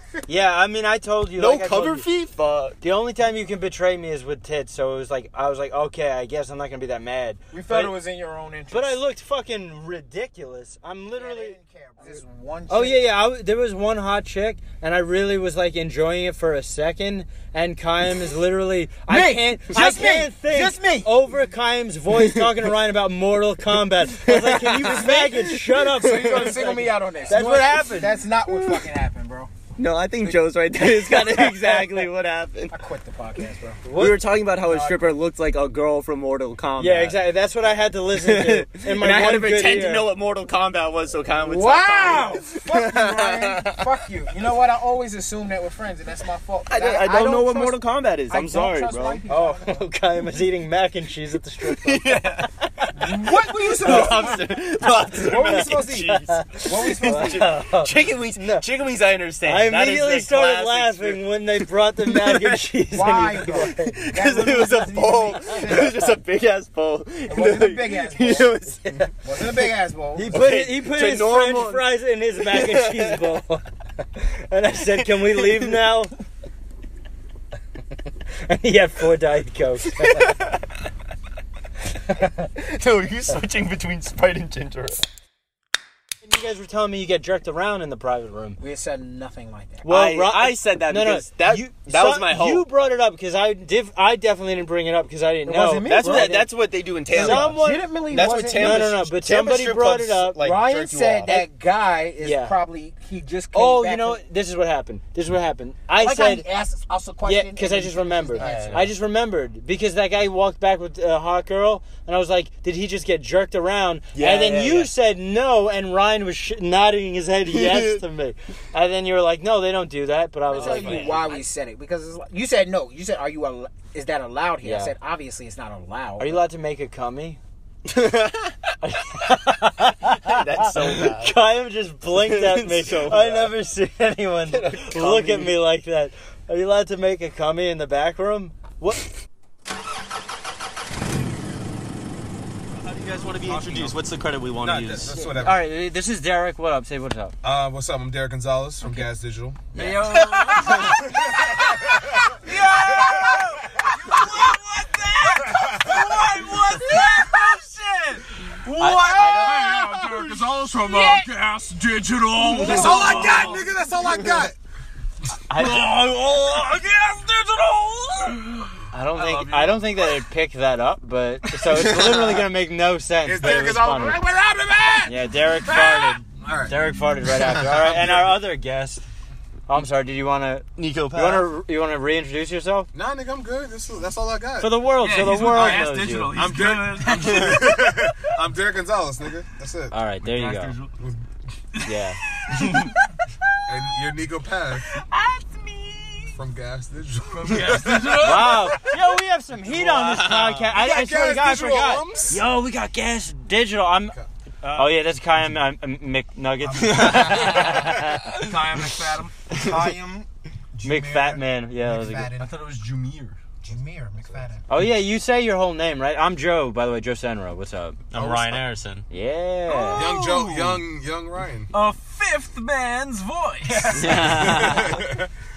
yeah, I mean, I told you. No like I told cover you. fee? Fuck. The only time you can betray me is with tits. So it was like I was like, okay, I guess I'm not gonna be that mad. You felt But- it was in your own interest. But I looked fucking ridiculous. I'm literally. This one. Oh chick- yeah, yeah. I w there was one hot chick, and I really was like enjoying it for a second. And Chaim is literally, I Me! can't, Just I me! can't think Just me! over Chaim's voice talking to Ryan about Mortal Kombat. I was like, can you faggot shut up? So you're gonna single me out on this? That's You what know happened. That's not what fucking happened, bro. No, I think Joe's right there. It's kind of exactly what happened. I quit the podcast, bro. We were talking about how a stripper looked like a girl from Mortal Kombat. Yeah, exactly. That's what I had to listen to. In and my I had to one good pretend to ear. know what Mortal Kombat was, so Kyle would stop Wow! talking. Fuck you, Ryan. Fuck you. You know what? I always assume that we're friends, and that's my fault. I, don't- I don't know what trust- Mortal Kombat is. I I'm don't sorry, trust bro. white people. Oh, Chaim is eating mac and cheese at the strip club. What were you supposed Lobster, to lobster, What were we mac supposed to and eat? cheese. What were we supposed to do? Chicken wings. Chicken wings. I understand. I That is immediately the started classic laughing when they brought the mac and cheese. and Why, he- bro? Because it was a bowl. It was just a big ass bowl. It wasn't a big-ass bowl. It was, Wasn't a big ass bowl. He It put Okay, it, he put to his normal- French fries in his mac and cheese bowl, and I said, "Can we leave now?" and he had four diet cokes. no, you're switching between Sprite and ginger. you guys were telling me you get jerked around in the private room. We said nothing like that. Well, I- Ro- I said that no, no, because that- you- that was my hope. You brought it up because I div- I definitely didn't bring it up because I didn't know. wasn't me, That's bro. what that's what they do in Tampa. Someone- Legitimately, that's what wasn't Tampa. No, no, no, but Tampa somebody strip brought it clubs, up. Like, Ryan jerk you said off. that guy is Yeah. probably he just. Came Oh, back you know, from- this is what happened. This is what happened. I Like how said he asked us a Yeah, question. because I and he just used remembered. the answer. I just remembered because that guy walked back with a hot girl, and I was like, "Did he just get jerked around?" Yeah, and then yeah, you yeah. said no, and Ryan was sh- nodding his head yes to me, and then you were like, "No, they don't do that." But I was tell like, you why we said it because it's like, you said no. You said, "Are you al- is that allowed here?" Yeah. I said, "Obviously, it's not allowed." "Are you allowed to make a cummy?" That's so bad. Kyle just blinked at me. It's so I bad. never see anyone look at me like that. Are you allowed to make a cummy in the back room? What? How do you guys want to be introduced? What's the credit we want Not this. That's whatever. All right, this is Derek. What up? Say what's up. Uh, what's up? I'm Derek Gonzalez from Gas Digital. I'm Derek Gonzalez from uh, Gas Digital. That's all I got, nigga. That's all I got. I don't think I, don't think that it picked that up, but so it's literally gonna make no sense. It's but it Derek was Gonzalez. funny. Right, what happened, man? Yeah, Derek farted. All right. Derek farted right after. All right, and our other guest. Oh, I'm sorry. Did you wanna you Nico wanna you wanna reintroduce yourself Nah, nigga, I'm good. That's, that's all I got. for the world? Yeah, so he's the with world Gas knows Digital. you. He's good. I'm I'm Derek Gonzalez, nigga. That's it. All right, there you go. Yeah. And you're Nico Path. That's me. From Gas Digital. Wow. Yo, we have some heat on this podcast. I, I swear to God, I Digital forgot. alums? Yo, we got gas digital. I'm. oh yeah, that's Kyle um, McNuggets. Kyle McFadden. Kayam. McFatman. Yeah, that was a good. I thought it was Jameer. Jameer McFadden. Oh yeah, you say your whole name, right? I'm Joe, by the way, Joe Senra. What's up? I'm Oh, Ryan Arison. Yeah. Young Joe, Oh. young, young Ryan. A fifth man's voice.